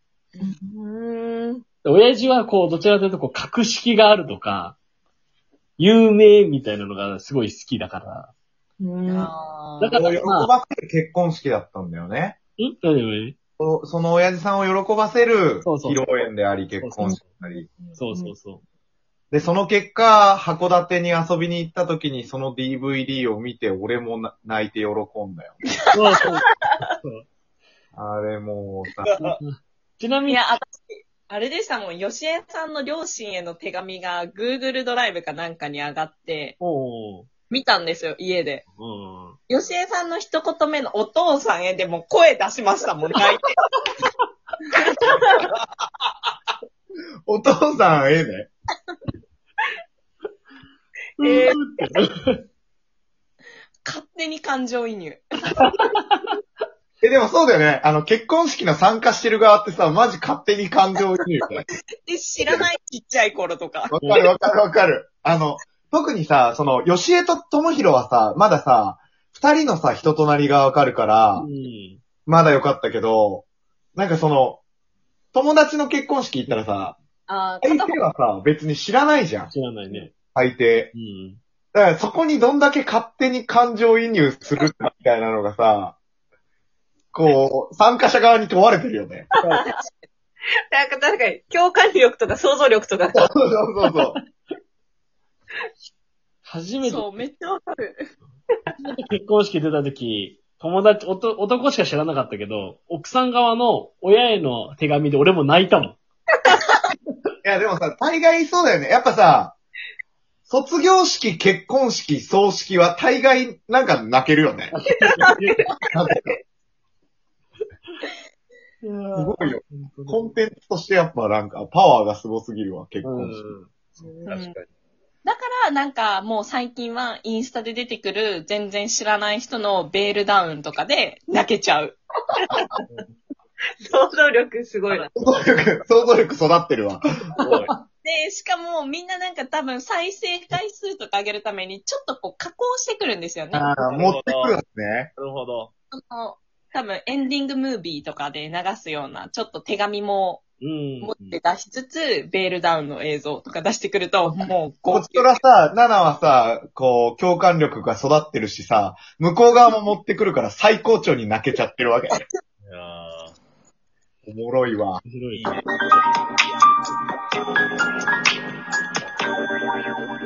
うーん。で親父はこう、どちらかというとこう、格式があるとか、有名みたいなのがすごい好きだから。うんあー。だからこう喜ばせる結婚式だったんだよね。ん何何そその親父さんを喜ばせるそう披そう露宴であり、結婚式なり。そうそうそで、その結果、函館に遊びに行った時にその DVD を見て、俺もな泣いて喜んだよ。う。そうそう そうあれもうさ、ちなみいにや、、私、あれでしたもん、吉江さんの両親への手紙が Google ドライブかなんかに上がって、おう見たんですよ、家で。おううん。吉江さんの一言目のお父さんへでも声出しましたもん、泣 いて。お父さんええね。え勝手に感情移入。え、でもそうだよね。あの、結婚式の参加してる側ってさ、マジ勝手に感情移入。で、知らないちっちゃい頃とか。わかるわかるわかる。あの、特にさ、その、吉江と智弘はさ、まださ、二人のさ、人となりがわかるから、うんまだよかったけど、なんかその、友達の結婚式行ったらさ、あー相手はさ、別に知らないじゃん。知らないね。相手。うん。だからそこにどんだけ勝手に感情移入するかみたいなのがさ、こう、参加者側に問われてるよね。なんか確かに、共感力とか想像力とか。そうそうそうそう。初めてそう、めっちゃわかる。結婚式出た時、友達、おと男しか知らなかったけど、奥さん側の親への手紙で俺も 泣いたもん。いや、でもさ、大概そうだよね。やっぱさ、卒業式、結婚式、葬式は大概なんか泣けるよね。すすごいよ。コ本ンテンツとしてやっぱなんかパワーがすごすぎるわ、結当婚に式。確かだに。から、なんか、もう最近はインスタで出てくる全然知らない人のベールダウンとかで泣けちゃう。想像力すごいな。想像力、想像力育ってるわ。すごいで、しかもみんななんか多分再生回数とか上げるためにちょっとこう加工してくるんですよね。あー持ってくるんですね。なるほど。その多分エンディングムービーとかで流すようなちょっと手紙もうん。持って出しつつ、ベールダウンの映像とか出してくると、もうこ号っ泣ちからさ、ナナはさ、こう、共感力が育ってるしさ、向こう側も持ってくるから最高潮に泣けちゃってるわけ。いやおもろいわ。面白い。ーいい